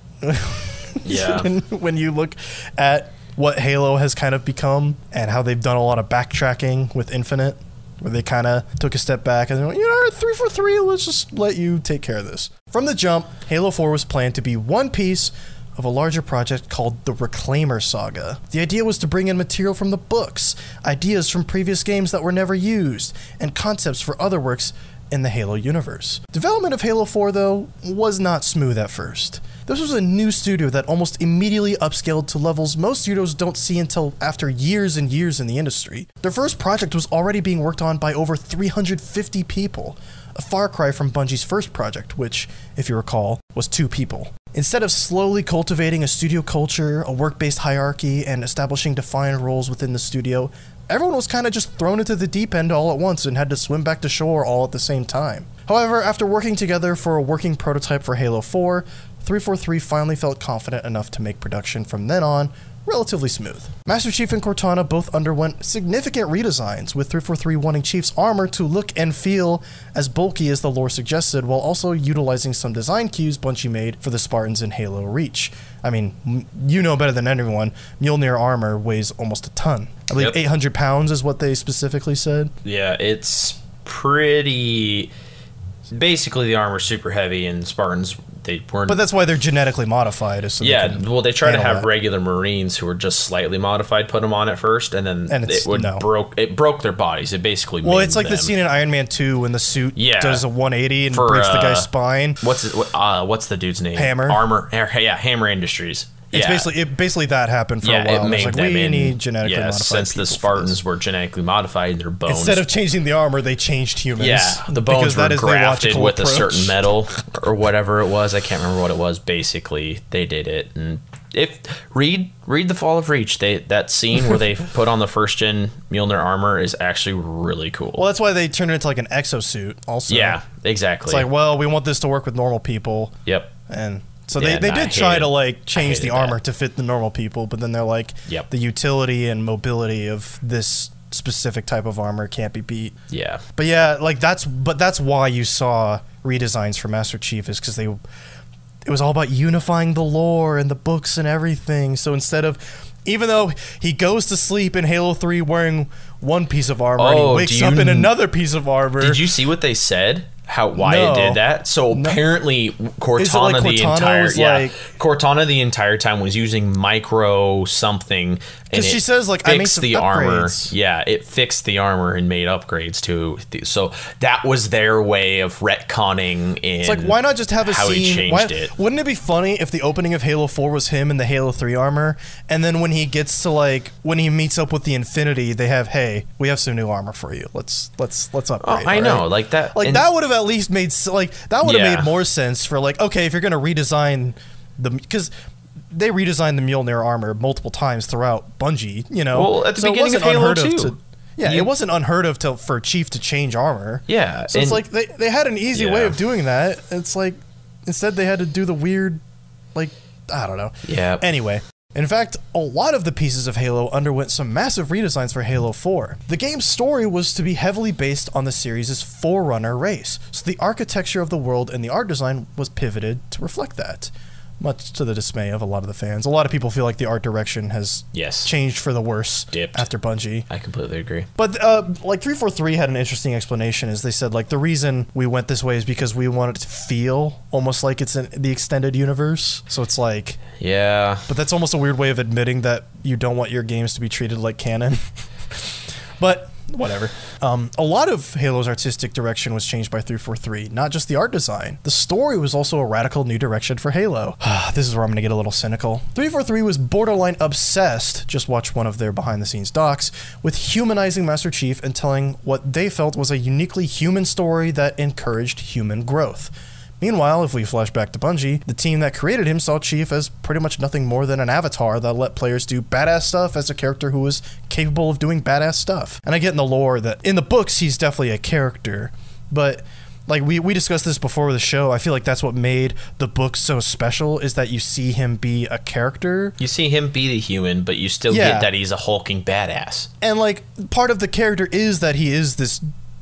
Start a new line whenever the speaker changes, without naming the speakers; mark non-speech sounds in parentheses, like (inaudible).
(laughs)
Yeah.
when, when you look at what Halo has kind of become and how they've done a lot of backtracking with Infinite, where they kind of took a step back and they went, you know, three for three, let's just let you take care of this. From the jump, Halo 4 was planned to be one piece of a larger project called the Reclaimer Saga. The idea was to bring in material from the books, ideas from previous games that were never used, and concepts for other works in the Halo universe. Development of Halo 4, though, was not smooth at first. This was a new studio that almost immediately upscaled to levels most studios don't see until after years and years in the industry. Their first project was already being worked on by over 350 people, a far cry from Bungie's first project, which, if you recall, was two people. Instead of slowly cultivating a studio culture, a work based hierarchy, and establishing defined roles within the studio, everyone was kind of just thrown into the deep end all at once and had to swim back to shore all at the same time. However, after working together for a working prototype for Halo 4, 343 finally felt confident enough to make production from then on relatively smooth. Master Chief and Cortana both underwent significant redesigns, with 343 wanting Chief's armor to look and feel as bulky as the lore suggested, while also utilizing some design cues Bungie made for the Spartans in Halo Reach. I mean, you know better than anyone, Mjolnir armor weighs almost a ton. I believe
Yep.
800 pounds is what they specifically said.
Yeah, it's pretty. Basically, the armor's super heavy, and Spartans they weren't.
But that's why they're genetically modified. Is so they
yeah,
can
well, they try to have
that.
regular Marines who were just slightly modified put them on at first, and then
And
it would
no.
broke it broke their bodies. It basically
Well, it's like the scene in Iron Man 2 when the suit
Yeah.
does a 180 and
For,
breaks the guy's
uh,
spine.
What's uh, what's the dude's name?
Hammer.
Armor. Yeah, Hammer Industries.
It's
yeah.
basically it basically that happened for
yeah,
a while.
it made
like we
in,
need genetically
yeah,
modified
since the Spartans were genetically modified, their bones
Instead of changing the armor, they changed humans.
yeah, the bones were
that is
grafted with a certain metal (laughs) or whatever it was. I can't remember what it was. Basically, they did it, and if read read the Fall of Reach, they that scene where they (laughs) put on the first gen Mjolnir armor is actually really cool.
Well, that's why they turned it into like an exosuit. Also,
yeah, exactly.
It's like, well, we want this to work with normal people,
yep.
and so
Yeah,
they, they did try
hated-
to like change the armor
that.
to fit the normal people, but then they're like,
Yep.
the utility and mobility of this specific type of armor can't be beat.
Yeah.
But yeah, like that's but that's why you saw redesigns for Master Chief is because they it was all about unifying the lore and the books and everything. So instead of even though he goes to sleep in Halo 3 wearing one piece of armor and he
Oh,
wakes up in another piece of armor.
Did you see what they said? How why
No.
it did that? So
No.
apparently Cortana
like
the entire yeah
like-
Cortana the entire time was using micro something
'Cause she says, like, I made
fixed
some
the armor.
upgrades.
Yeah, it fixed the armor and made upgrades to. So that was their way of retconning. In
It's like why not just have a
how he
scene?
changed
why-
it?
Wouldn't it be funny if the opening of Halo 4 was him in the Halo 3 armor, and then when he gets to like when he meets up with the Infinity, they have, hey, we have some new armor for you. Let's let's let's
Oh,
upgrade.
I know,
right?"
like that.
Like that would have at least made like that would have
Yeah.
made more sense for like okay if you're gonna redesign the because they redesigned the Mjolnir armor multiple times throughout Bungie. You know,
Well, at the
So it
beginning of
wasn't
Halo
unheard of
2.
to- yeah,
You-
it wasn't unheard of to, for Chief to change armor.
Yeah,
So it's like they, they had an easy way of doing that. It's like instead they had to do the weird, like I don't know.
Yeah.
Anyway, in fact, a lot of the pieces of Halo underwent some massive redesigns for Halo 4. The game's story was to be heavily based on the series' Forerunner race, so the architecture of the world and the art design was pivoted to reflect that. Much to the dismay of a lot of the fans. A lot of people feel like the art direction has
Yes.
changed for the worse
Dipped.
after Bungie.
I completely agree.
But uh, like 343 had an interesting explanation. Is they said like the reason we went this way is because we wanted it to feel almost like it's in the extended universe. So it's like,
Yeah.
but that's almost a weird way of admitting that you don't want your games to be treated like canon. (laughs) but whatever. Um, a lot of Halo's artistic direction was changed by 343, not just the art design. The story was also a radical new direction for Halo. (sighs) this is where I'm going to get a little cynical. 343 was borderline obsessed, just watch one of their behind the scenes docs, with humanizing Master Chief and telling what they felt was a uniquely human story that encouraged human growth. Meanwhile, if we flash back to Bungie, the team that created him saw Chief as pretty much nothing more than an avatar that let players do badass stuff as a character who was capable of doing badass stuff. And I get in the lore that in the books he's definitely a character, but like we, we discussed this before the show, I feel like that's what made the book so special is that you see him be a character
You see him be the human, but you still
Yeah.
get that he's a hulking badass.
and like part of the character is that he is this